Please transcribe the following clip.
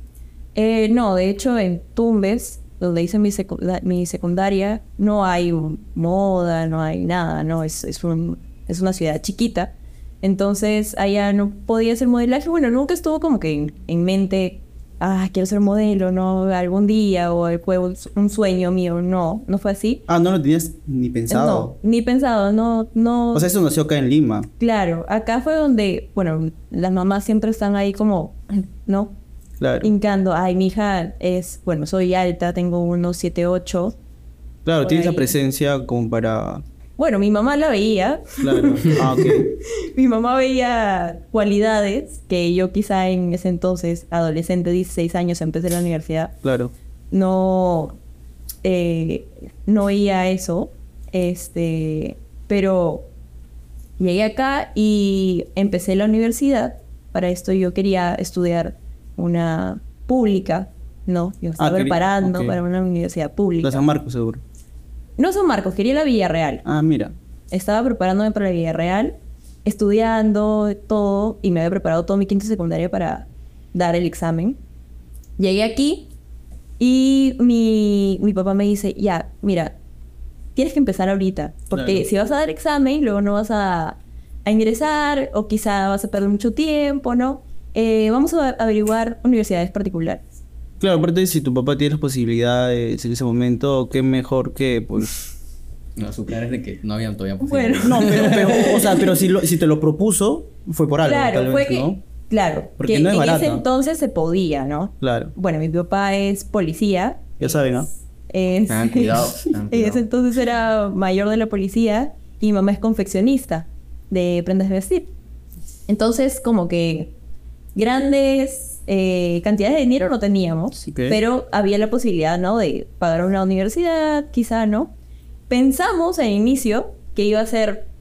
Eh, no, de hecho en Tumbes donde hice mi, secunda- mi secundaria, no hay un- moda, no hay nada, ¿no? Es, es, un- es una ciudad chiquita. Entonces, allá no podía ser modelaje. Bueno, nunca estuvo como que en, en mente, ah, quiero ser modelo, ¿no? Algún día, o fue un un sueño mío. No, no fue así. Ah, no lo tenías ni pensado. No, ni pensado, no, no. O sea, eso nació acá en Lima. Claro, acá fue donde, bueno, las mamás siempre están ahí como, ¿no? Claro. Hincando, ay, mi hija es, bueno, soy alta, tengo unos 7, 8. Claro, por tienes la ahí. presencia como para. Bueno, mi mamá la veía, Claro. Ah, ok. mi mamá veía cualidades que yo quizá en ese entonces, adolescente, 16 años, empecé la universidad, Claro. no, eh, no oía eso, este, pero llegué acá y empecé la universidad. Para esto yo quería estudiar una pública, ¿no? Yo estaba Ah, quería- preparando ok. para una universidad pública. La San Marcos, seguro. No San Marcos, quería la Villarreal. Ah, mira. Estaba preparándome para la Villarreal, estudiando todo, y me había preparado todo mi quinto secundaria para dar el examen. Llegué aquí y mi, mi papá me dice, ya, mira, tienes que empezar ahorita, porque Claro. si vas a dar examen, luego no vas a, a ingresar o quizá vas a perder mucho tiempo, ¿no? Eh, vamos a averiguar universidades particulares. Claro, aparte, si tu papá tiene las posibilidades en ese momento, qué mejor que. Pues, No, su plan es de que no habían todavía Bueno. posibilidades. no, pero, pero, o sea, pero si, lo- si te lo propuso, fue por algo. claro, tal fue vez, que... ¿no? Claro, Porque que no es en barato. ese entonces se podía, ¿no? Claro. Bueno, mi papá es policía. Ya saben, ¿ah? Es- Tengan cuidado, tengan Eh, en cuidado. ese entonces era mayor de la policía y mi mamá es confeccionista de prendas de vestir. Entonces, como que grandes eh, cantidades de dinero no teníamos, Ok. pero había la posibilidad, ¿no? De pagar una universidad, quizá, ¿no? Pensamos al inicio que iba a ser,